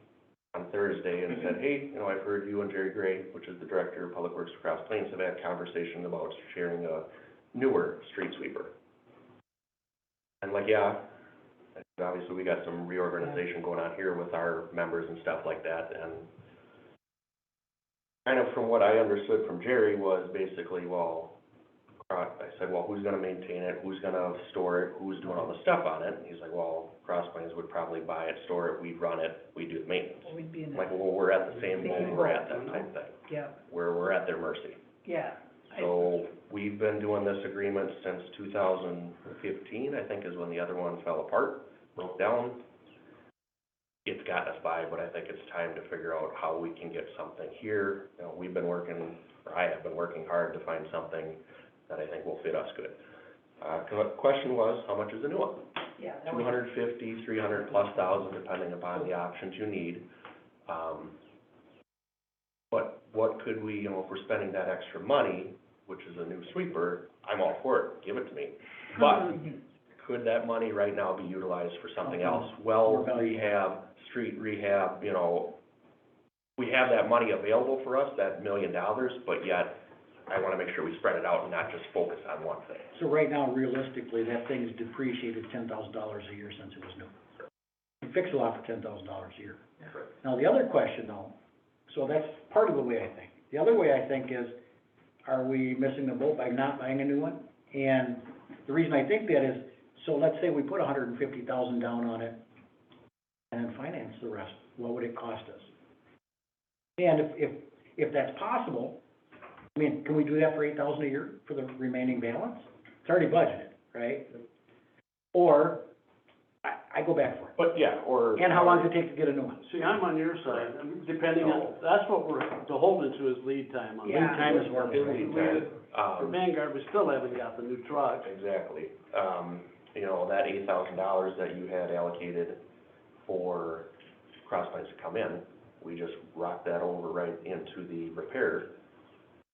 on Thursday and said, hey, you know, I've heard you and Jerry Gray, which is the director of Public Works for Cross Plains, have had conversation about sharing a newer street sweeper. And like, yeah, and obviously we got some reorganization going on here with our members and stuff like that and kind of from what I understood from Jerry was basically, well, uh, I said, well, who's gonna maintain it, who's gonna store it, who's doing all the stuff on it? And he's like, well, Cross Plains would probably buy it, store it, we run it, we do the maintenance. We'd be in I'm that, like, well, we're at the same Same level we're boat, at, that you know? type thing, yeah, where we're at their mercy. yeah. I- So, we've been doing this agreement since two thousand fifteen, I think is when the other one fell apart, broke down. It's gotten us by, but I think it's time to figure out how we can get something here. You know, we've been working, or I have been working hard to find something that I think will fit us good. Uh, the question was, how much is the new one? Yeah. that Two was- hundred fifty, three hundred plus thousand, depending upon the options you need. Um, But what could we, you know, if we're spending that extra money, which is a new sweeper, I'm all for it, give it to me. But could that money right now be utilized for something else? Well Uh-huh. More value. rehab, street rehab, you know, we have that money available for us, that million dollars, but yet I wanna make sure we spread it out and not just focus on one thing. So right now, realistically, that thing's depreciated ten thousand dollars a year since it was new. You fix a lot for ten thousand dollars a year. Correct. Now, the other question though, so that's part of the way I think. The other way I think is, are we missing the boat by not buying a new one? And the reason I think that is, so let's say we put $150,000 down on it and then finance the rest, what would it cost us? And if, if, if that's possible, I mean, can we do that for eight thousand a year for the remaining balance? It's already budgeted, right? Or, I, I go back for But yeah, or. it. And how long does it take to get a new one? See, I'm on your side, I'm depending on, that's what we're beholden to is lead time on. Lead time is worth worth it. it. Lead time. For Um, Vanguard, we still haven't got the new truck. exactly. Um, you know, that eight thousand dollars that you had allocated for cross Plains to come in, we just rocked that over right into the repair